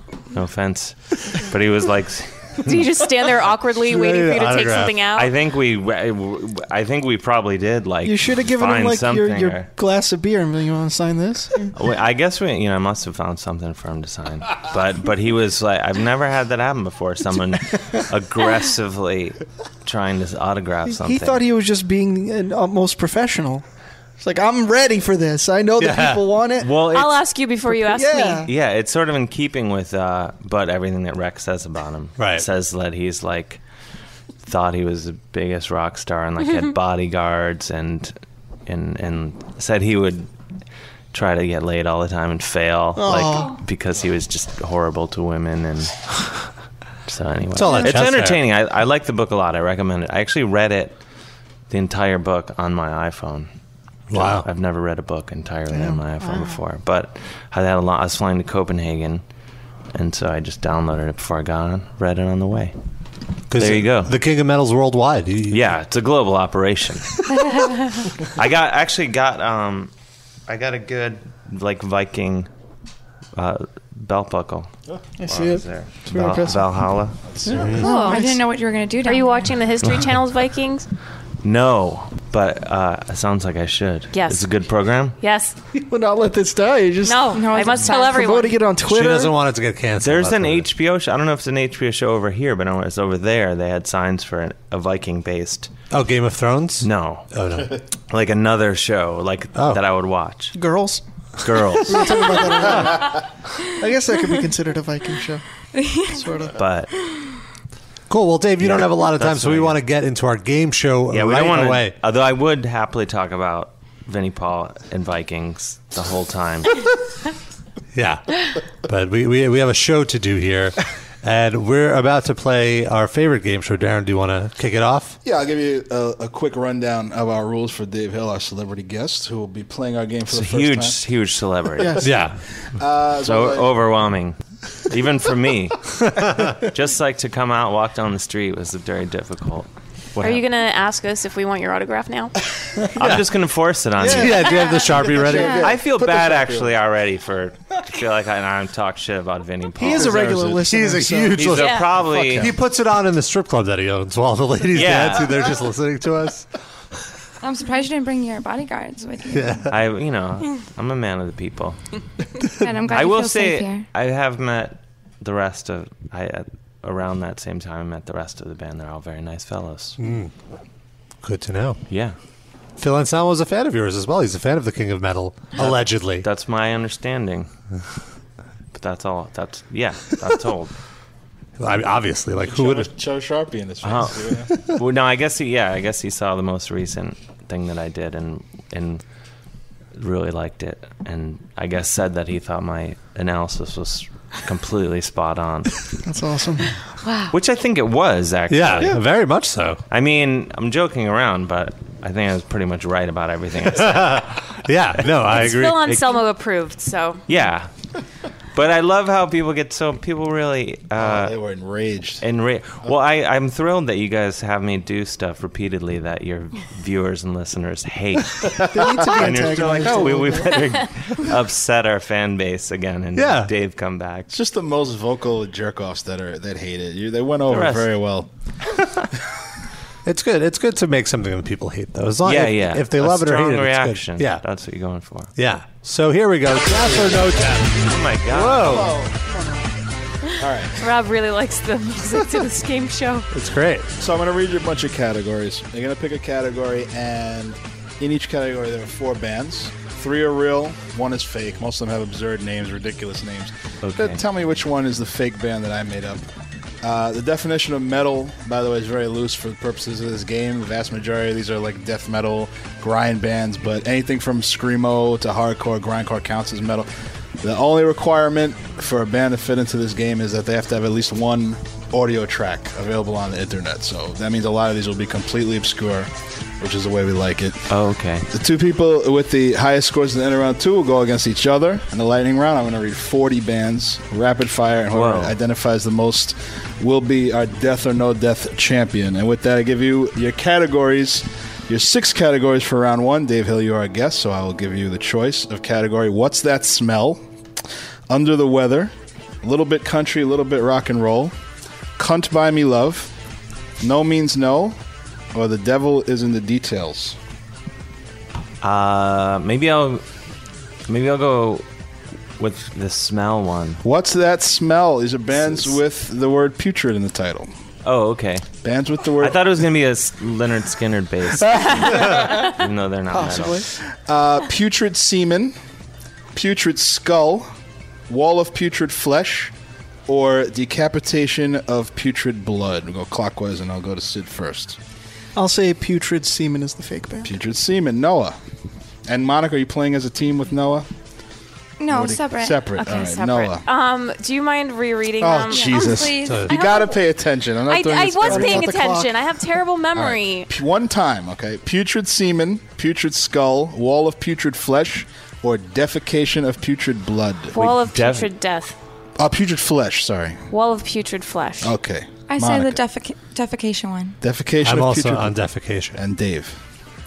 no offense, but he was like, Do you just stand there awkwardly waiting for you to take something out? I think we, I think we probably did. Like You should have given him find like something. your, your or- glass of beer and been like, you want to sign this? Well, I guess we, you know, I must have found something for him to sign. But but he was like, I've never had that happen before. Someone aggressively trying to autograph something. He thought he was just being an utmost professional. It's like I'm ready for this. I know that Yeah. people want it. Well, I'll ask you before you ask Yeah. me. Yeah, it's sort of in keeping with uh, but everything that Rex says about him. Right, says that he's like thought he was the biggest rock star and like had bodyguards and and and said he would try to get laid all the time and fail Aw. like because he was just horrible to women and so anyway It's all that chest hair. entertaining I, I like the book a lot i recommend it i actually read it the entire book on my iphone Wow. I've never read a book entirely on my iPhone Wow. before, but I had a lot. I was flying to Copenhagen, and so I just downloaded it before I got on, read it on the way. 'Cause There you go. The King of Metals worldwide. You- Yeah, it's a global operation. I got actually got um, I got a good like Viking uh, belt buckle. Oh, I while see I it. was there. It's very Val- impressive. Valhalla. Cool. I didn't know what you were going to do. Oh, Are down you there. watching the History Channel's Vikings? No, but uh, it sounds like I should. Yes. it's a good program. Yes. You would not let this die. You just No, no, I must tell everyone. Promoting it on Twitter. She doesn't want it to get canceled. There's that's an what it is. HBO show. I don't know if it's an HBO show over here, but I was over there. They had signs for an, a Viking based. Oh, Game of Thrones. No. Oh no. Oh. like another show like that I would watch. Girls. Girls. We were talking about that earlier. I guess that could be considered a Viking show. Sort of. but Cool. Well, Dave, you don't Yeah, have a lot of time, that's so we fine. want to get into our game show yeah, we right don't want away. to. Although I would happily talk about Vinnie Paul and Vikings the whole time. Yeah. But we, we, we have a show to do here, and we're about to play our favorite game show. Darren, do you want to kick it off? Yeah, I'll give you a, a quick rundown of our rules for Dave Hill, our celebrity guest, who will be playing our game for It's a the first huge, time. huge celebrity. Yes. Yeah. Uh, So we'll- overwhelming. Even for me, just like to come out, walk down the street was very difficult. What Are you gonna ask us if we want your autograph now? happened? I'm just gonna force it on Yeah. you. Yeah, do you have the Sharpie ready? Yeah, yeah. I feel Put the bad Sharpie actually already for I feel like I, I'm talk shit about Vinny Paul. He is a regular listener, He is a so- huge He's listener. a probably. He puts it on in the strip club that he owns while the ladies Yeah. dance and they're just listening to us. I'm surprised you didn't bring your bodyguards with you. Yeah. I you know I'm a man of the people. And I'm glad I you will feel say safe here. I have met the rest of I uh, around that same time I met the rest of the band. They're all very nice fellows. Mm. Good to know. Yeah. Phil Anselmo's a fan of yours as well. He's a fan of the King of Metal, allegedly. That's my understanding. But that's all. That's yeah. That's told. I mean, obviously, like who would? Show Sharpie in his face. Uh-huh. Oh. well, no, I guess he. Yeah, I guess he saw the most recent thing that I did and and really liked it, and I guess said that he thought my analysis was completely spot on, That's awesome. Wow. which I think it was actually. Yeah, Yeah. very much so. I mean, I'm joking around, but I think I was pretty much right about everything. I said. yeah, no, I It's Phil Anselmo approved, so yeah. But I love how people get so people really uh, Oh, they were enraged. Oh. Enra- well, I, I'm thrilled that you guys have me do stuff repeatedly that your viewers and listeners hate. and you're still like, oh, we, we better upset our fan base again and Yeah. have Dave come back. It's just the most vocal jerk offs that are that hate it. You, they went over rest- very well. It's good. It's good to make something that people hate, though. As long yeah, if, yeah. if they A love it or hate strong it, reaction. It's good. Yeah, that's what you're going for. yeah. So here we go. Tap or no tap? Oh my Whoa, All right. Rob really likes the music to this game show. it's great. So I'm going to read you a bunch of categories. You're going to pick a category, and in each category there are four bands. Three are real, one is fake. Most of them have absurd names, ridiculous names. Okay. But tell me which one is the fake band that I made up. Uh, the definition of metal, by the way, is very loose for the purposes of this game. The vast majority of these are like death metal grind bands, but anything from screamo to hardcore grindcore counts as metal. The only requirement for a band to fit into this game is that they have to have at least one audio track available on the internet. So that means a lot of these will be completely obscure, which is the way we like it. Oh, okay. The two people with the highest scores in the end of round two will go against each other. In the lightning round, I'm going to read 40 bands, rapid fire, and whoever Whoa. identifies the most will be our death or no death champion. And with that, I give you your categories. Your six categories for round one. Dave Hill, you are our guest, so I will give you the choice of category What's That Smell? Under the Weather, Little Bit Country, Little Bit Rock and Roll, Cunt By Me Love, No Means No, or The Devil Is in the Details. Uh, maybe I'll maybe I'll go with the smell one. What's that smell? Is a bands with the word putrid in the title. Oh, okay. Bands with the word. I thought it was gonna be a S- Leonard Skinner bass, even though they're not metal. Uh, putrid semen, putrid skull, wall of putrid flesh, or decapitation of putrid blood. We'll go clockwise and I'll go to Sid first. I'll say putrid semen is the fake band. Putrid semen, Noah. And Monica, are you playing as a team with Noah? No, Already- separate. Separate. Okay, All right, separate. Noah. Um, do you mind rereading Oh, them? Jesus. Um, please. I you don't- got to pay attention. I'm not I, doing I this was every paying time. attention. I have terrible memory. All right. P- One time, okay. Putrid semen, putrid skull, wall of putrid flesh, or defecation of putrid blood. Wall of putrid death. Uh, putrid flesh. Sorry. Wall of putrid flesh. Okay. I say Monica. the defeca- defecation one. defecation. I'm of also putrid on defecation. And Dave.